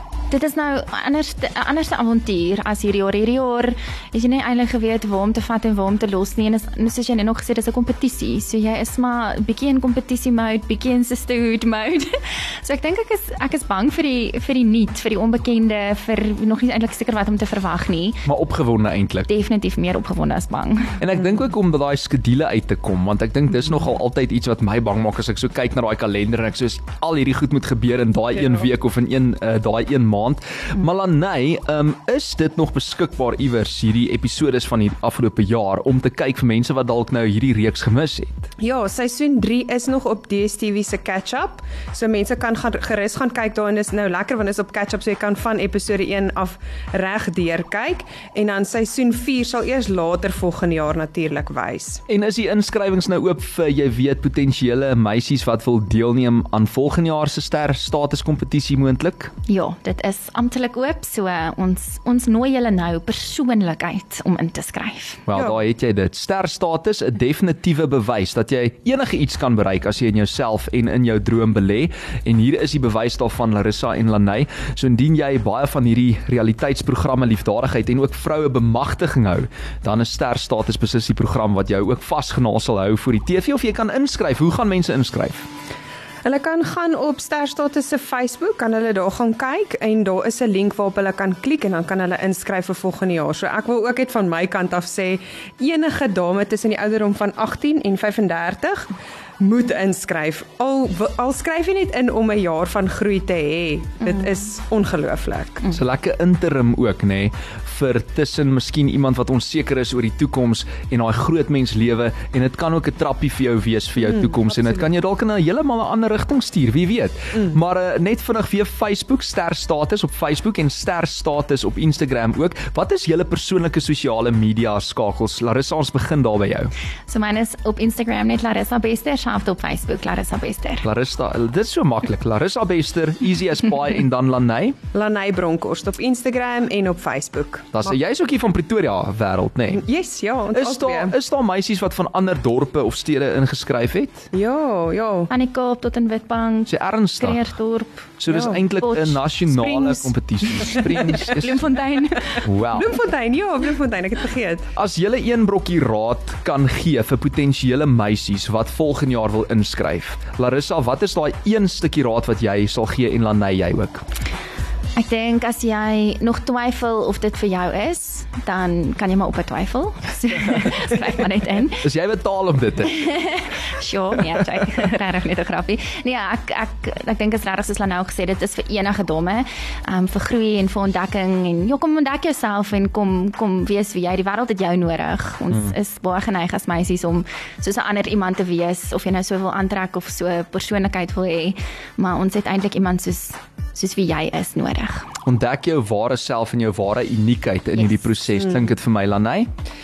dit is nou 'n anders 'n anderste avontuur as hierdie jaar. Hierdie jaar is jy nie eintlik geweet waar om te vat en waar om te los nie en is soos jy net nog gesê dis 'n kompetisie. So jy is maar bietjie in kompetisie mode, bietjie in sisterhood mode. so ek dink ek is ek is bang vir die vir die nuut, vir die onbekende, vir nog nie eintlik seker wat om te verwag nie. maar opgewonde eintlik. Definitief meer opgewonde as bang. En ek dink ook om by daai skedule uit te kom want ek dink dis nogal altyd iets wat my bang maak as ek so kyk na daai kalender en ek soos al hierdie goed moet gebeur in daai Ja. een week of in een uh, daai een maand. Malaney, um, is dit nog beskikbaar iewers hierdie episodes van die afgelope jaar om te kyk vir mense wat dalk nou hierdie reeks gemis het? Ja, seisoen 3 is nog op DStv se catch-up. So mense kan gaan gerus gaan kyk daar en is nou lekker want dit is op catch-up so jy kan van episode 1 af reg deur kyk en dan seisoen 4 sal eers later volgende jaar natuurlik wys. En is die inskrywings nou oop vir jy weet potensiële meisies wat wil deelneem aan volgende jaar se ster status kompetisie moontlik? Ja, dit is amptelik oop, so uh, ons ons nooi julle nou persoonlik uit om in te skryf. Wel, Ja. daar het jy dit. Ster status 'n definitiewe bewys dat jy enige iets kan bereik as jy in jouself en in jou droom belê. En hier is die bewys daarvan Larissa en Lanay. So indien jy baie van hierdie realiteitsprogramme liefdadigheid en ook vroue bemagtiging hou, dan is Ster status beslis die program wat jou ook vasgenaal sal hou vir die TV of jy kan inskryf. Hoe gaan mense inskryf? Hulle kan gaan op Sterstatus se Facebook, kan hulle daar gaan kyk en daar is 'n link waarop hulle kan klik en dan kan hulle inskryf vir volgende jaar. So ek wil ook net van my kant af sê enige dame tussen die ouderdom van 18 en 35 moet inskryf. Al al skryf jy net in om 'n jaar van groei te hê. Dit is ongelooflik. So lekker interim ook nê nee, vir tussen miskien iemand wat onseker is oor die toekoms en daai groot mens lewe en dit kan ook 'n trappie vir jou wees vir jou mm, toekoms en dit kan jou dalk in 'n heeltemal 'n ander rigting stuur, wie weet. Mm. Maar uh, net vinnig weer Facebook ster status op Facebook en ster status op Instagram ook. Wat is julle persoonlike sosiale media skakels? Larissa, ons begin daar by jou. So myne is op Instagram net Larissa Bester, selfs op Facebook Larissa Bester. Larissa, dit is so maklik. Larissa Bester, easy as pie en dan Lanay. Lanay Bronkhorst op Instagram en op Facebook. Das jy's ook hier van Pretoria wêreld, nê? Nee. Yes, ja, ons Is daar is daar meisies wat van ander dorpe of stede ingeskryf het? Ja, ja. Van die Kaap tot in Witbank, Sê ernstig. Kreersdorp, So dis Ja, eintlik 'n nasionale kompetisie. Springs is Bloemfontein. wow. Bloemfontein, ja, Bloemfontein, ek het vergeet. As jy een brokkie raad kan gee vir potensiële meisies wat volgende jaar wil inskryf. Larissa, wat is daai een stukkie raad wat jy sal gee en Lanay jy ook? Ek dink as jy nog twyfel of dit vir jou is, dan kan jy maar op twyfel. So, skryf maar net in. Is jy betaal om dit te? Sure, nee, ek regtig net 'n grappie. Nee, ek ek ek dink dit is regtig soos Lanou gesê dit is vir enige domme, um vir groei en vir ontdekking en ja, kom ontdek jouself en kom kom wees wie jy. Die wêreld het jou nodig. Ons hmm. is baie geneig as meisies om soos 'n ander iemand te wees of jy nou so wil aantrek of so 'n persoonlikheid wil hê, maar ons het eintlik iemand soos soos wie jy is nodig. graag. Ontdek jou ware self en jou ware uniekheid in Yes. hierdie proses. Klink dit vir my Lanay?